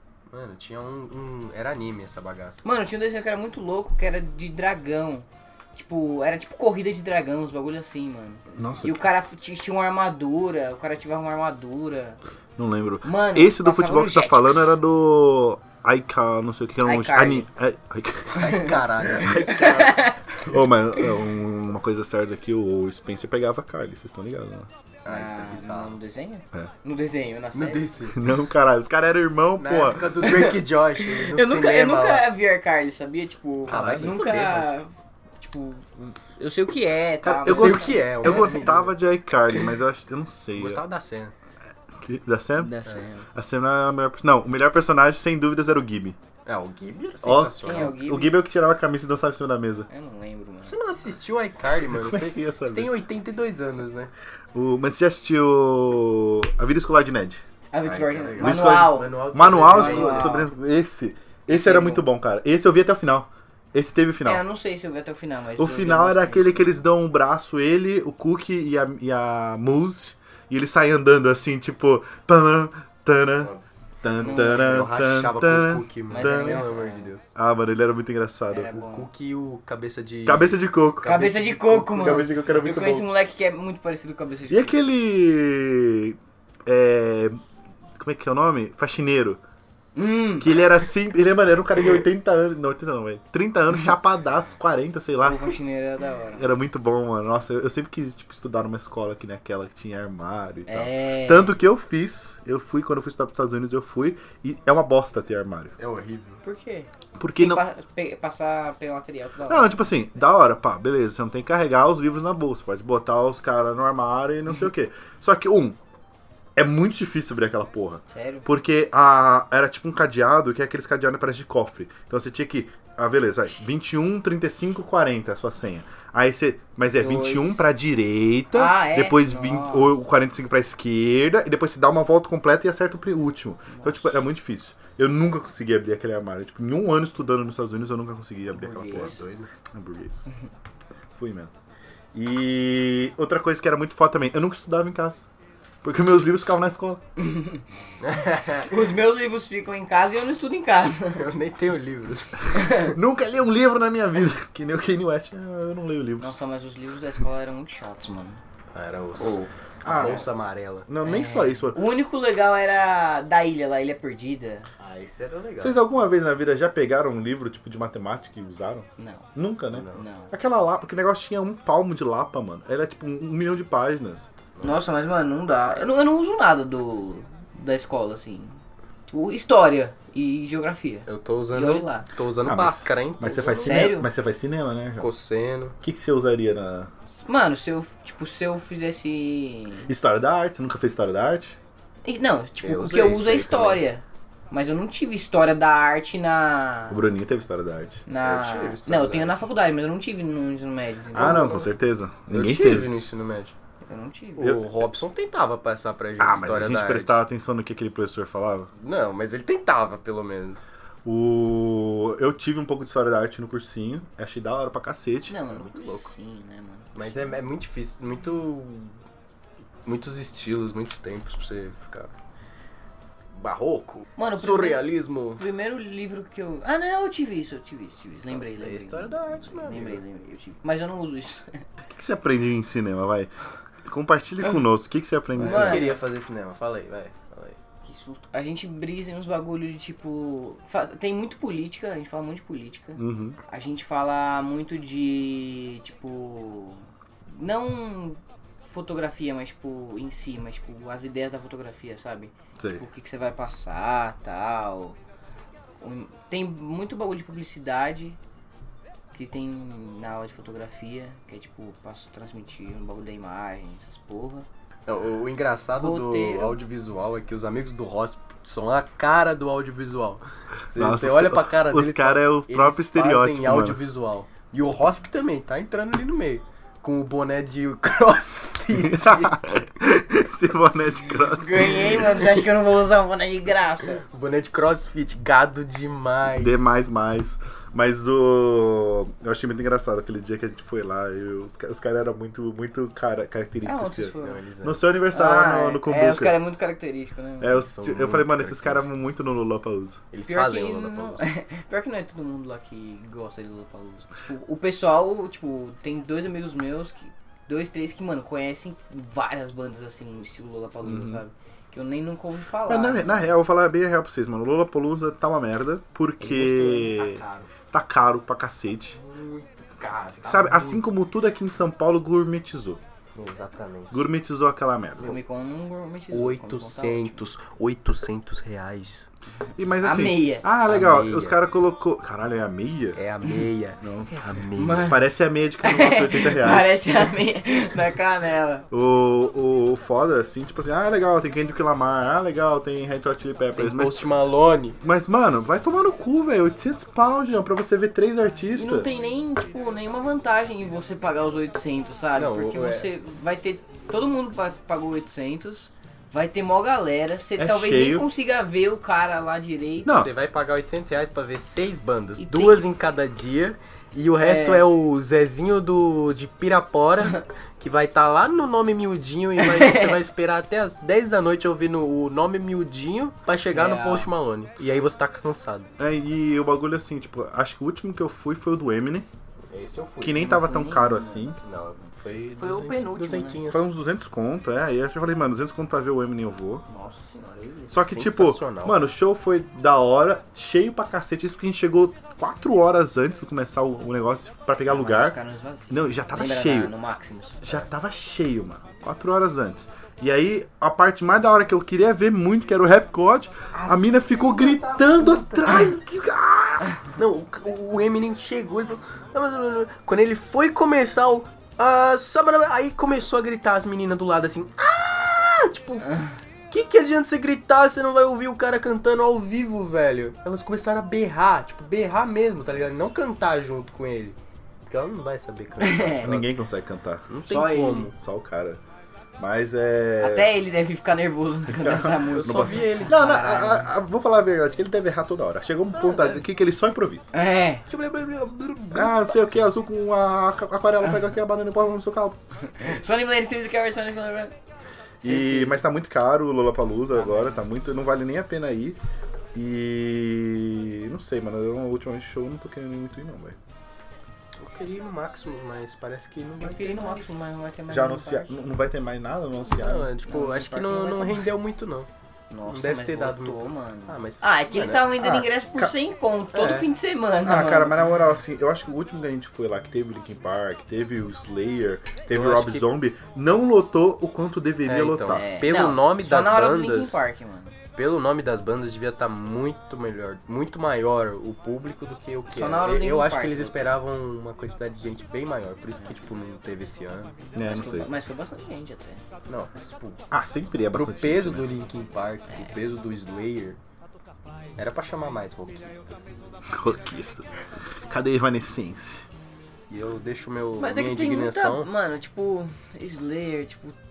Mano, tinha um... um- Era anime essa bagaça. Mano, tinha um desenho que era muito louco, que era de dragão. Tipo, era tipo corrida de dragão, uns bagulho assim, mano. Nossa, E o cara t- tinha uma armadura, o cara ativava uma armadura. não lembro. Mano, Esse do passava futebol no que você tá Jetix. falando era do. Aika, não sei o que, que era um. iCarly. ani- é, Ica- Ai, caralho. Ô, mas é, um- uma coisa certa aqui, o Spencer pegava a Carly, vocês estão ligados, né? Ah, isso é Ah, bizarro. No desenho? É. No desenho, na No série. DC. Não, caralho, os caras eram irmão, Na pô. época do Drake e Josh. no Eu nunca, eu cinema lá. nunca vi iCarly, sabia? Tipo, Ah, vai se nunca. fuder, Tipo, eu sei o que é, tá? Cara, eu sei mas- o que é. Eu né? gostava de iCarly, mas eu acho que eu não sei. Gostava da cena. Que- Da Sam? Da cena. A Sam era a melhor pers- Não, o melhor personagem, sem dúvidas, era o Gibby. É, o Gibi era Ó, sensacional. Quem é o Gibby? O Gibby é o que tirava a camisa e dançava em cima da mesa. Eu não lembro, mano. Você não assistiu iCarly, mano? Como é que você ia você saber? tem 82 anos, né? O, mas você assistiu A Vida Escolar de Ned? A Ah, Victoria. isso é legal. manual. Manual de Manual. sobrevivência. Esse. Esse era Sim, muito bom, cara. Esse eu vi até o final. Esse teve o final. É, eu não sei se eu vi até o final, mas. O eu vi final era bastante. aquele que eles dão um braço, ele, o Cook e a, e a Moose, e ele sai andando assim, tipo. Tanã, tanã, tan, Não, tanã, Eu tan, rachava tanã. com o Cookie, mano. Mas era Pelo amor engraçado. de Deus. Ah, mano, ele era muito engraçado. Era O bom. Cookie e o cabeça de. Cabeça de coco. Cabeça de coco, mano. Cabeça de coco era muito Eu conheço bom. um moleque que é muito parecido com cabeça de E coco. aquele. É. Como é que é o nome? Faxineiro. Hum, Que ele era sempre. Ele, mano, era um cara de 80 anos. Não, 80 não, velho. 30 anos, chapadaço, 40, sei lá. o faxineiro era da hora. Era muito bom, mano. Nossa, eu, eu sempre quis, tipo, estudar numa escola que naquela que tinha armário e tal. É. Tanto que eu fiz, eu fui, quando eu fui estudar pros Estados Unidos, eu fui, e é uma bosta ter armário. É horrível. Por quê? Porque não. Pa- pe- passar pelo material toda hora. Não, tipo assim, da hora, pá, beleza, você não tem que carregar os livros na bolsa, pode botar os caras no armário e não sei o quê. Só que, um, é muito difícil abrir aquela porra. Sério? Porque a, era tipo um cadeado, que é aqueles cadeados que parece de cofre. Então você tinha que. Ah, beleza, vai. 21, 35, 40 é a sua senha. Aí você. Mas é Dois. 21 pra direita, Ah, é? depois 20, Nossa. ou 45 pra esquerda, e depois você dá uma volta completa e acerta o pri- último. Então, tipo, era muito difícil. Eu nunca consegui abrir aquele armário. Tipo, em um ano estudando nos Estados Unidos, eu nunca consegui abrir aquela porra. Burguês. Doido. Hamburguês. Fui mesmo. E outra coisa que era muito foda também, eu nunca estudava em casa. Porque meus livros ficavam na escola. Os meus livros ficam em casa e eu não estudo em casa. Eu nem tenho livros. Nunca li um livro na minha vida. Que nem o Kanye West, Ah, eu não leio livros. Nossa, mas os livros da escola eram muito chatos, mano. Ah, era osso. Ah, a bolsa amarela. Não, nem só isso, mano. O único legal era da ilha lá, Ilha Perdida. Ah, isso era legal. Vocês alguma vez na vida já pegaram um livro tipo de matemática e usaram? Não, Nunca, né? não. Aquela lapa, que negócio tinha um palmo de lapa, mano. Era tipo um, um milhão de páginas. Nossa, mas mano, não dá. Eu não, eu não uso nada do da escola, assim. Tipo, história e geografia. Eu tô E usando. olha lá. Tô usando Ah, mas- máscara, um hein? Mas Tô você faz usando Sério? cinema. Mas você faz cinema, né, João? Cosseno. O que, que você usaria na. Mano, se eu, tipo, se eu fizesse... História da arte? Você nunca fez história da arte? E- Não, tipo, Eu o que eu usei uso é isso aí também. história. Mas eu não tive história da arte na... O Bruninho teve história da arte. na... Eu tive história não, eu da tenho arte. na faculdade, mas eu não tive no ensino médio, entendeu? Ah, não, com certeza. Ninguém eu tive né, teve. no ensino médio. Eu não tive. O Robson tentava passar pra gente Ah, mas história a gente da prestava atenção no que aquele professor falava. arte. Não, mas ele tentava, pelo menos. O... Eu tive um pouco de história da arte no cursinho. Achei da hora pra cacete. Não, mano, Muito louco. Sim, né, mano? Mas é, é muito difícil, muito. Muitos estilos, muitos tempos pra você ficar. Barroco, Mano, o primeiro- surrealismo. o primeiro livro que eu... Ah, não, eu tive isso, eu tive isso, tive isso. Lembrei, Nossa, é lembrei. história da arte, meu Lembrei, amigo. lembrei, eu tive. Mas eu não uso isso. O que você aprende em cinema, vai? Compartilhe Ah. conosco. O que você aprende em Mas Mano. cinema? eu queria fazer cinema, falei, vai. Falei. Que susto. A gente brisa em uns bagulho de tipo. fa- Tem muito política, a gente fala muito de política. Uhum. A gente fala muito de. Tipo. Não fotografia, mas tipo, em si, mas tipo, as ideias da fotografia, sabe? Sei. Tipo, o que, que você vai passar tal. Um- Tem muito bagulho de publicidade que tem na aula de fotografia, que é tipo, passo transmitir um bagulho da imagem, essas porra. Não, É, o engraçado Roteiro. do audiovisual é que os amigos do Ross são a cara do audiovisual. Você, Nossa, você os olha ca- pra cara os deles. cara é o eles próprio estereótipo, Fazem mano. audiovisual. E o Rosp também tá entrando ali no meio. Com o boné de crossfit. Esse boné de cross. Ganhei, mano. Você acha que eu não vou usar um boné de graça? o boné de crossfit, gado demais. D mais mais. Mas o. Eu achei muito engraçado aquele dia que a gente foi lá. E os, ca- os caras eram muito, muito cara, Ah, onde característicos. vocês assim. Não, foram? eles no seu aniversário lá no, no é. é, os Cumbuca. caras é muito característico, né? mano? É, os- São eu muito falei, mano, esses caras característicos. vão muito no Lollapalooza. Eles Pior que, fazem o não, Lollapalooza. pior que não é todo mundo lá que gosta de Lollapalooza. Tipo, o pessoal, tipo, tem dois amigos meus, que, dois, três que, mano, conhecem várias bandas assim, estilo Lollapalooza, Uhum. sabe? Que eu nem nunca ouvi falar. Mas É, na, na real, eu vou falar bem a real pra vocês, mano. O Lollapalooza tá uma merda, porque Tá caro. tá caro pra cacete. Muito caro. tá Sabe, muito- assim como tudo aqui em São Paulo gourmetizou. Exatamente. Gourmetizou aquela merda. Comic Con não gourmetizou. Comic Con tá ótimo. 800, 800 reais. E mas A assim. meia. Ah, legal. A meia. Os caras colocou. Caralho, é a meia? É a meia. Nossa. É a meia. Parece a meia de cara de 80 reais. tipo, Parece a minha na canela. O, o, o foda, assim, tipo assim, ah, legal, tem Kendrick Lamar, ah, legal, tem Red Hot Chili Peppers, Tem mas, Post Malone. mas, mano, vai tomar no cu, velho, 800 pau, Jean, pra você ver três E artistas. não tem nem, tipo, nenhuma vantagem em você pagar os 800, sabe? Não, Porque é. você vai ter... Todo mundo pa- pagou 800, vai ter mó galera, você É talvez nem cheio. consiga ver o cara lá direito. Não. Você vai pagar 800 reais pra ver seis bandas, E tem duas em cada dia. E o resto é, o Zezinho do, de Pirapora, que vai estar lá no Nome Miudinho e vai- você vai esperar até as 10 da noite ouvindo o Nome Miudinho pra chegar no Real. Post Malone. E aí você tá cansado. É, e o bagulho assim, tipo, acho que o último que eu fui foi o do Eminem, Esse eu fui. que nem tava tão caro assim. Não, Foi, assim. Foi o penúltimo, né? duzentinhos. Foi uns 200 conto, é. Aí eu falei, mano, 200 conto pra ver o Eminem eu vou. Nossa senhora, eu ia. Só que, tipo, Sensacional. mano, o show foi da hora, cheio pra cacete. Isso porque a gente chegou 4 horas antes de começar o, o negócio pra pegar Os lugar. caras esvaziam. Não, já tava Lembra na- cheio. no Maximus. Já tava cheio, mano. 4 horas antes. E aí, a parte mais da hora que eu queria ver muito, que era o Rap God, a mina ficou gritando assim, atrás. né? Que... Ah! Não, o, o Eminem chegou e falou. "Não, não, não, não." Quando ele foi começar o. ah, sabe, aí começou a gritar as meninas do lado assim. Ah! Tipo. Que que adianta você gritar, você não vai ouvir o cara cantando ao vivo, velho? Elas começaram a berrar, tipo, berrar mesmo, tá ligado? Não cantar junto com ele. Porque ela não vai saber cantar. É, Ela- Ninguém consegue cantar. Não tem Só ele. como. Só o cara. Mas é. Até ele deve ficar nervoso antes de cantar essa Eu música. só vi ele. Ah, Não, não, a- a- a- vou falar a verdade, que ele deve errar toda hora. Chegou um ponto aqui que ele só improvisa. É. Tipo, Ah, não sei o que, azul com a aquarela, pega aqui a banana e bota no seu carro. Sony Blade teve que né, ver Sony Blade. E, mas tá muito caro o Lollapalooza agora, tá muito, não vale nem a pena ir. E não sei, mano, eu ultimamente show eu não tô querendo muito ir não, velho. Eu queria ir no Maximus, mas parece que não vai. Eu queria ir no Maximus, mas não vai ter mais Já nenhum anunciar, parque. não não vai ter mais nada Não, anunciado. é, tipo, Não, acho que parque não não, vai não ter mais. rendeu muito, não. Nossa, Não deve mas ter dado voltou, muito. mano. Ah, mas- Ah, é que eles Mano, estavam vendendo ah, ingresso por ca- 100 conto todo É. fim de semana. Ah, cara, mano. mas na moral, assim, eu acho que o último que a gente foi lá, que teve o Linkin Park, teve o Slayer, teve Eu o acho Rob que- Zombie, não lotou o quanto deveria É, então, lotar. É. Pelo Não, nome só das na hora do bandas- Linkin Park, mano. Pelo nome das bandas, devia estar muito melhor, muito maior o público do que o que Só era. na hora do Eu, eu Linkin acho Park, que eles né? esperavam uma quantidade de gente bem maior, por isso que tipo não teve esse ano. É, mas, não foi, sei. mas foi bastante gente até. Não, mas, tipo, Ah, sempre é pro bastante peso gente, né? do Linkin Park, pro peso do Slayer, era pra chamar mais rockistas. Roquistas. Cadê a Evanescence? E eu deixo meu Mas é minha que tem indignação. muita. Mano, tipo, Slayer, tipo.